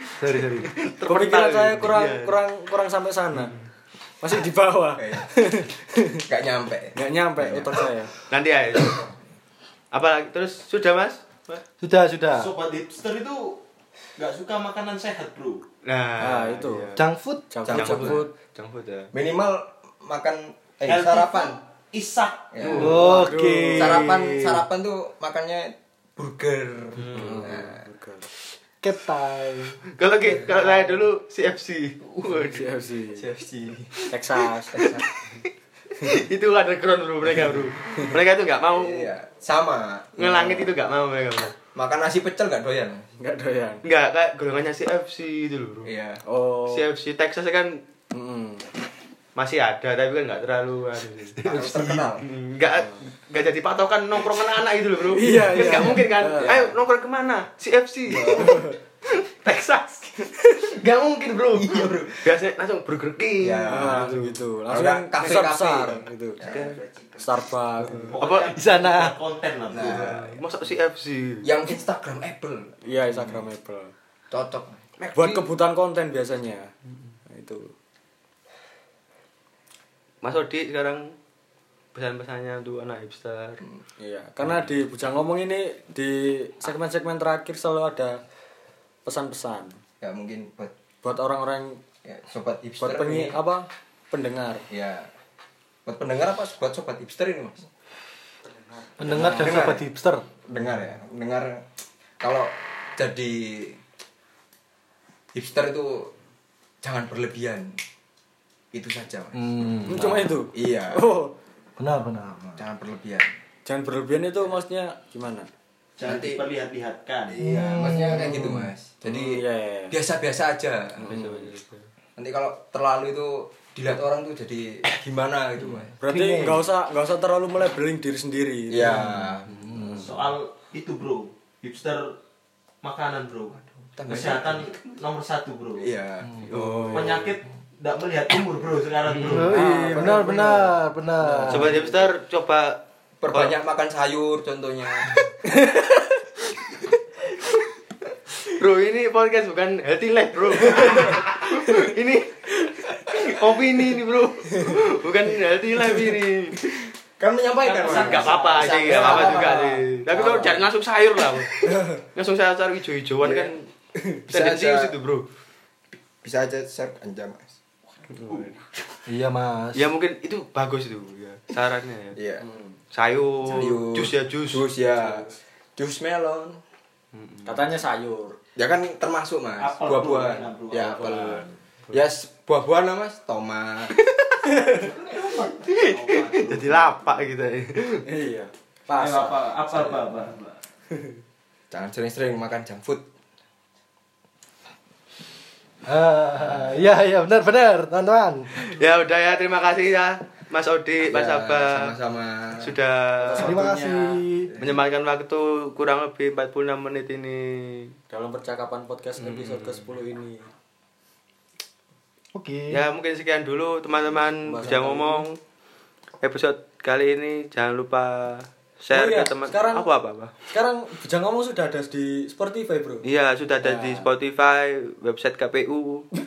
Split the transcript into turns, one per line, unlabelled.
Sorry, sorry.
Pemikiran saya kurang
Iya.
kurang kurang sampai sana. Masih di bawah.
Kayak Gak nyampe.
Nggak nyampe otak saya.
Nanti ya. itu. Apalagi terus sudah, Mas?
Sudah, sudah.
Sobat hipster itu nggak suka makanan sehat bro.
Nah,
Nah,
itu.
iya.
Junk food.
Cabut
Junk food.
cabut.
Junk food ya.
Minimal makan eh,
Healthy
sarapan.
food, Isak.
Ya.
Oke.
Sarapan sarapan tuh makannya burger. Nah,
Ketai.
Kalau ki- kalau saya dulu CFC. Waduh.
KFC.
KFC.
Texas.
itu underground bro mereka bro. Mereka itu nggak mau
Iya, sama.
ngelangit itu nggak mau mereka bro.
Makan nasi pecel gak doyan.
Nggak doyan.
Nggak kayak golongannya CFC itu loh bro.
Iya.
Oh.
CFC Texas kan
mm-mm.
masih ada tapi kan nggak terlalu anu sih.
Harus terkenal.
nggak nggak jadi patokan nongkrong anak-anak itu loh bro.
Iya,
Kan
iya.
nggak mungkin kan.
Iya.
Ayo nongkrong kemana? CFC. Texas. Gak mungkin bro. Iya bro. Biasanya langsung Burger King.
Iya.
Ah, langsung gitu. Langsung
Kalau
yang
kafe-kafe.
besar-besar gitu. Starbucks. gitu.
Apa
Di sana.
Ah.
Konten lah bro.
Nah,
masuk CFC?
Yang Instagram Apple
Iya, Instagramable.
cocok.
Buat kebutuhan konten biasanya. Nah, itu.
Mas Odi sekarang pesan-pesannya untuk anak hipster.
Iya, karena di Bujang Ngomong ini di segmen-segmen terakhir selalu ada pesan-pesan
Ya mungkin buat
buat orang-orang
ya,
buat
sobat hipster
penyi
ini.
apa? pendengar.
Ya. Buat pendengar apa buat sobat hipster ini, Mas?
Pendengar dan sobat hipster.
Dengar ya, dengar kalau jadi hipster itu jangan berlebihan. Itu saja, Mas.
Hmm, Cuma itu.
Iya.
Oh,
Benar, benar.
Jangan berlebihan.
jangan berlebihan itu maksudnya gimana?
Jangan
Nanti-
diperlihat-lihatkan.
Iya, maksudnya kayak gitu mas. Jadi
Hmm, iya, iya, Hmm. iya.
biasa-biasa aja. Nanti kalau terlalu itu dilihat orang tuh jadi gimana gitu mas.
Berarti nggak usah nggak usah terlalu melebeling diri sendiri.
Iya.
Hmm.
Soal itu bro. Hipster makanan bro.
Tambah-
kesehatan nomor satu bro
Iya.
Hmm.
Oh.
penyakit tidak melihat umur bro sekarang bro
iya, benar, Nah, benar, benar.
Sobat hipster coba
Perbanyak makan sayur contohnya.
Bro, ini podcast bukan healthy life, Bro. ini opini ini, Bro. Bukan healthy life ini.
kan menyampaikan. Mas.
Enggak apa-apa sih, enggak apa-apa juga sih. Tapi kalau
Apa-apa.
jangan langsung sayur lah. Bro. Langsung sayur sayur hijau-hijauan kan
Bisa
tendensius
aja.
itu, Bro.
Bisa aja share ganja, Mas.
Iya, Mas.
Ya mungkin itu bagus itu ya sarannya ya.
Iya.
Sayur,
Sayur.
jus ya jus.
Jus ya. Jus melon.
Katanya sayur.
Ya kan termasuk, Mas.
Apel,
Buah-buahan.
bro.
Ya, apel. Ya, s- buah-buahan lah, Mas. Tomat.
Jadi lapak gitu ya.
Iya.
Eh,
Pas.
apa apa apa apa, apa.
Jangan sering-sering makan junk food.
Ah, iya, iya, benar, benar, teman-teman.
Ya udah ya terima kasih ya Mas Odi, Mas
Ya,
Abah
Sama-sama.
sudah
Terima kasih.
menyempatkan waktu kurang lebih 46 menit ini.
Dalam percakapan podcast episode ke-10 ini.
Oke.
Iya.
Ya mungkin sekian dulu teman-teman bisa ngomong episode kali ini jangan lupa share
Oh iya,
ke teman
sekarang-
apa apa apa.
Sekarang Bujang Ngomong sudah ada di Spotify, Bro.
Iya sudah ada di Spotify, website KPU,